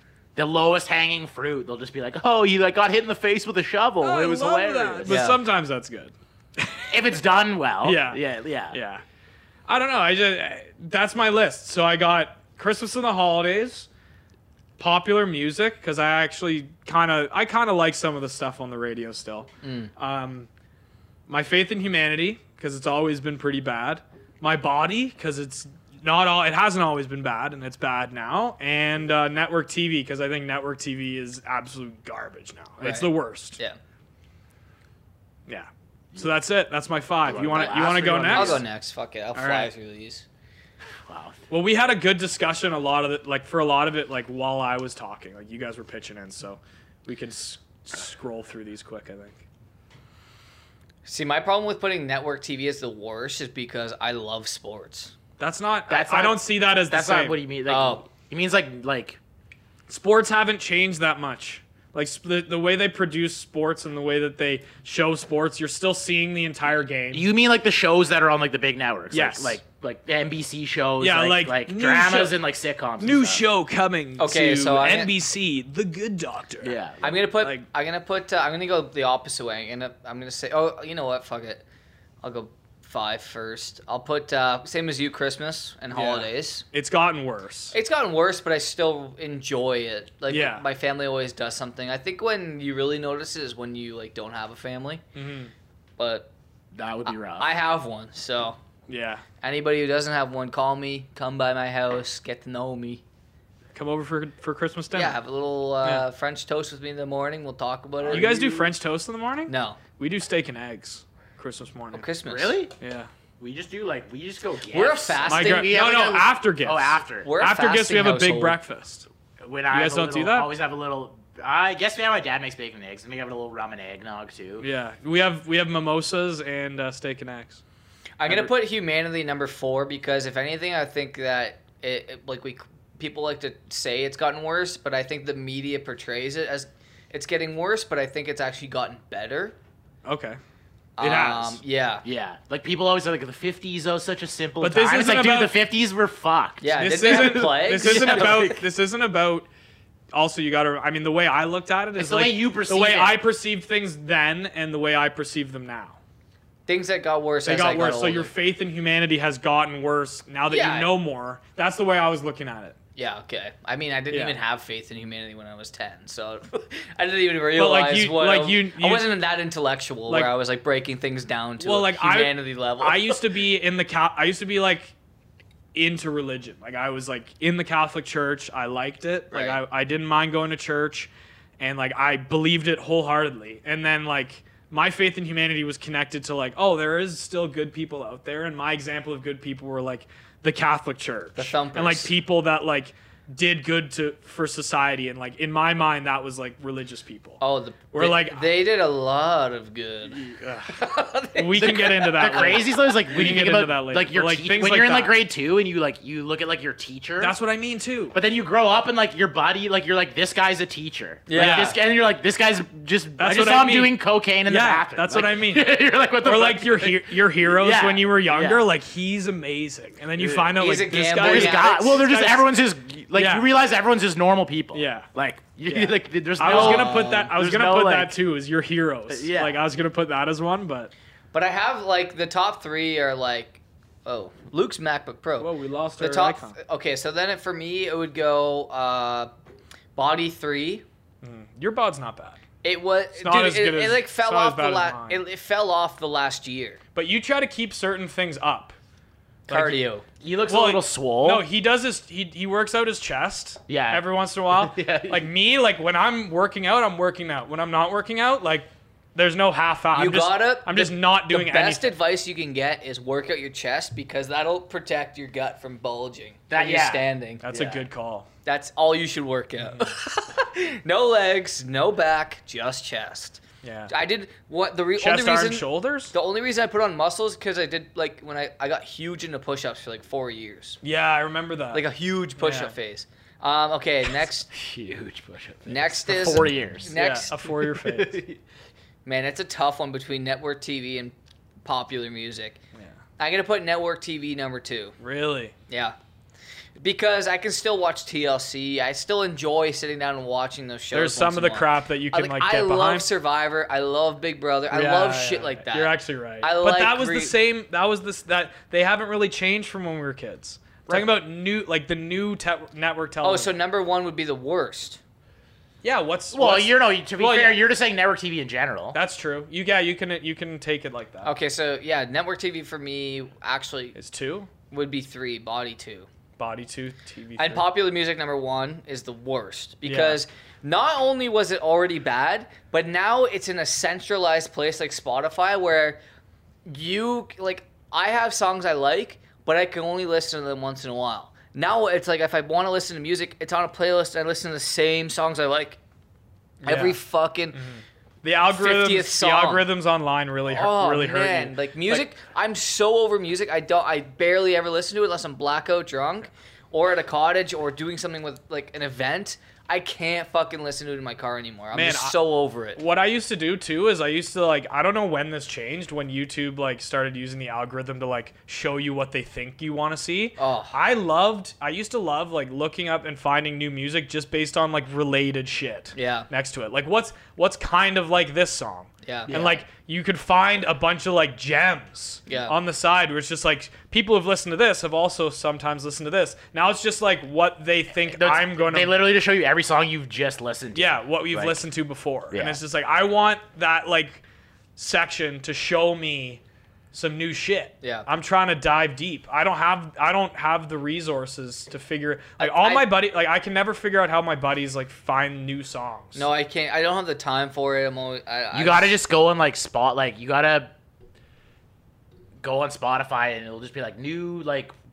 the lowest hanging fruit. They'll just be like, "Oh, you like got hit in the face with a shovel. Oh, I it was love hilarious." that. But Yeah. sometimes that's good. If it's done well, Yeah. yeah, yeah, Yeah. I don't know. I just that's my list. So I got Christmas and the holidays, popular music because I actually kind of I kind of like some of the stuff on the radio still. Mm. Um, my faith in humanity because it's always been pretty bad. My body because it's not all it hasn't always been bad and it's bad now. And uh, network TV because I think network TV is absolute garbage now. It's the Right. worst. Yeah. Yeah. So that's it. That's my five. You wanna want go to you want to last go or you wanna- next? I'll go next. Fuck it. I'll fly right. through these. Wow. Well, we had a good discussion a lot of it, like for a lot of it, like while I was talking, like you guys were pitching in, so we could s- scroll through these quick. I think. See, my problem with putting network TV as the worst is because I love sports. That's not. That's I, I not- don't see that as That's the same. not what he means. Like, Oh. He means like like Sports haven't changed that much. Like sp- the, the way they produce sports and the way that they show sports, you're still seeing the entire game. you mean like the shows that are on like the big networks. like- Yes. Like like, NBC shows. Yeah, like like, like, new dramas show- and like sitcoms. and New stuff. show coming Okay, to so I'm gonna- NBC, The Good Doctor. Yeah. I'm gonna put. Like- I'm gonna put. Uh, I'm gonna go the opposite way. I'm gonna. I'm gonna say. Oh, you know what? Fuck it. I'll go five first. I'll put uh, same as you, Christmas and holidays. It's gotten worse. It's gotten worse, but I still enjoy it. Like Yeah. my family always does something. I think when you really notice it is when you like don't have a family. Mhm. But that would be rough. I have one, so Yeah. anybody who doesn't have one, call me. Come by my house. Get to know me. Come over for for Christmas dinner. Yeah, have a little uh, Yeah. French toast with me in the morning. We'll talk about it. You guys do French toast in the morning? No. We do steak and eggs Christmas morning. Oh, Christmas. really? Yeah. We just do like we just go. Gifts. We're a fast- My Fasting? gra- We no, have, no, like, a- after gifts. Oh, after. We're a after gifts, we have a fasting big household. breakfast. when I guys have a don't do little- that? Always have a little. I guess yeah, my dad makes bacon and eggs, and we have a little rum and eggnog too. Yeah, we have we have mimosas and uh, steak and eggs. I'm gonna Number- put humanity number four because if anything, I think that it, it- like we people like to say it's gotten worse, but I think the media portrays it as it's getting worse, but I think it's actually gotten better. Okay. It has. Um, Yeah. Yeah. Like people always say, like the '50s, oh, such a simple But time. this it's like, isn't dude, about- the '50s were fucked. this isn't this isn't about this isn't about. Also, you got to. I mean, the way I looked at it is It's the like way you the perceive way it. I perceived things then and the way I perceive them now. Things that got worse. They as I got got worse. so older. your faith in humanity has gotten worse now that Yeah. you know more. That's the way I was looking at it. Yeah. Okay. I mean, I didn't Yeah. even have faith in humanity when I was ten, so I didn't even realize you- what. like I, you- I you- wasn't that intellectual like- where I was like breaking things down to well, a like humanity I, level. I used to be in the cat. I used to be like into religion. Like I was like in the Catholic Church. I liked it. Like Right. I, I didn't mind going to church, and like I believed it wholeheartedly. And then like my faith in humanity was connected to like oh there is still good people out there, and my example of good people were like the Catholic Church The thumpers. and like people that like did good to for society and like in my mind that was like religious people Oh, the, We're they, like- they did a lot of good. we can get into that later. The crazy stuff is like when We you can think get into about that later. like your But, like, te- things when like you're in like that. grade two and you like you look at like your teacher. That's what I mean too. But then you grow up and like your body, like you're like this guy's a teacher. Yeah. Like, this, and you're like this guy's just. That's I just what saw I him mean. doing cocaine in yeah, the bathroom. That's Like, what I mean. you're like what the or fuck? like your he- your heroes Yeah. when you were younger, Yeah. like he's amazing, and then you Yeah. find out He's like a this gambler, guy he's is a God, well, they're just Guys- everyone's just like Yeah. you realize everyone's just normal people. yeah. Like you, Yeah. like there's. I was no- gonna put that. I was there's gonna no, put like- that too. Is your heroes? Yeah. Like I was gonna put that as one, but But I have like the top three are like, oh, Luke's MacBook Pro. well, we lost the our top. icon. Okay, so then it, for me it would go uh, Body Three. Your bod's not bad, It was not dude, as it, good it, as- like fell it's not as off the bad as last. mine. It, it fell off the last year. but you try to keep certain things up. Like, Cardio. He looks Well, a little swole. No, he does his he he works out his chest. Yeah. Every once in a while. Yeah. Like me, like when I'm working out, I'm working out. When I'm not working out, like there's no half out. You I'm just, gotta- I'm just not doing the best anything. advice you can get is work out your chest because that'll protect your gut from bulging. That- when you're yeah. standing. That's a good Mm. call. That's all you should work out. no legs, no back, just chest. Yeah. I did what the re- Chest, only arms, reason shoulders. the only reason I put on muscles because I did like when I I got huge into push-ups for like four years, Yeah, I remember that. like a huge push-up Yeah. phase. Um, okay, next huge push up. next is Four years. Next, yeah, a four-year phase. man, it's a tough one between network TV and popular music. yeah. I'm gonna put network TV number two. Really? Yeah. Because I can still watch TLC. I still enjoy sitting down and watching those shows. There's some once of in the a while. crap that you I, can like, like, I get love behind. Survivor. I love Big Brother. I Yeah, love yeah, shit yeah. like that. You're actually right. I but like that was re- the same. That was this that they haven't really changed from when we were kids. We're Talking about new, like the new te- network television. Oh, so number one would be the worst. yeah, what's Well, what's- you know, to be Well, fair, yeah. you're just saying network TV in general. That's true. You yeah, you can you can take it like that. Okay, so yeah, network TV for me actually It's two would be three, body two. body two TV. And three. popular music number one is the worst because not only was it already bad, but now it's in a centralized place like Spotify where you like I have songs I like, but I can only listen to them once in a while. Now it's like if I want to listen to music, it's on a playlist and I listen to the same songs I like every Yeah. fucking the algorithms 50th song. the algorithms online really hurt, oh really hurt man you. like music i'm so over music i don't i barely ever listen to it unless i'm blackout drunk or at a cottage or doing something with like an event i can't fucking listen to it in my car anymore i'm Man, just I- so over it what I used to do too is I used to like I don't know when this changed when YouTube like started using the algorithm to like show you what they think you want to see. Oh. I loved I used to love like looking up and finding new music just based on like related shit. Yeah. Next to it. Like what's what's kind of like this song. Yeah. Yeah. And like you could find a bunch of like gems Yeah. on the side where it's just like people who've listened to this have also sometimes listened to this. Now it's just like what they think That's- I'm going to They literally just show you every song you've just listened to. yeah, what you've Like- listened to before. And Yeah. it's just like I want that like section to show me some new shit. Yeah. I'm trying to dive deep. I don't have I don't have the resources to figure like all I- my buddy like I can never figure out how my buddies like find new songs. no i can't i don't have the time for it i'm always I, You I, gotta just go and like spot like you gotta go on Spotify and it'll just be like new like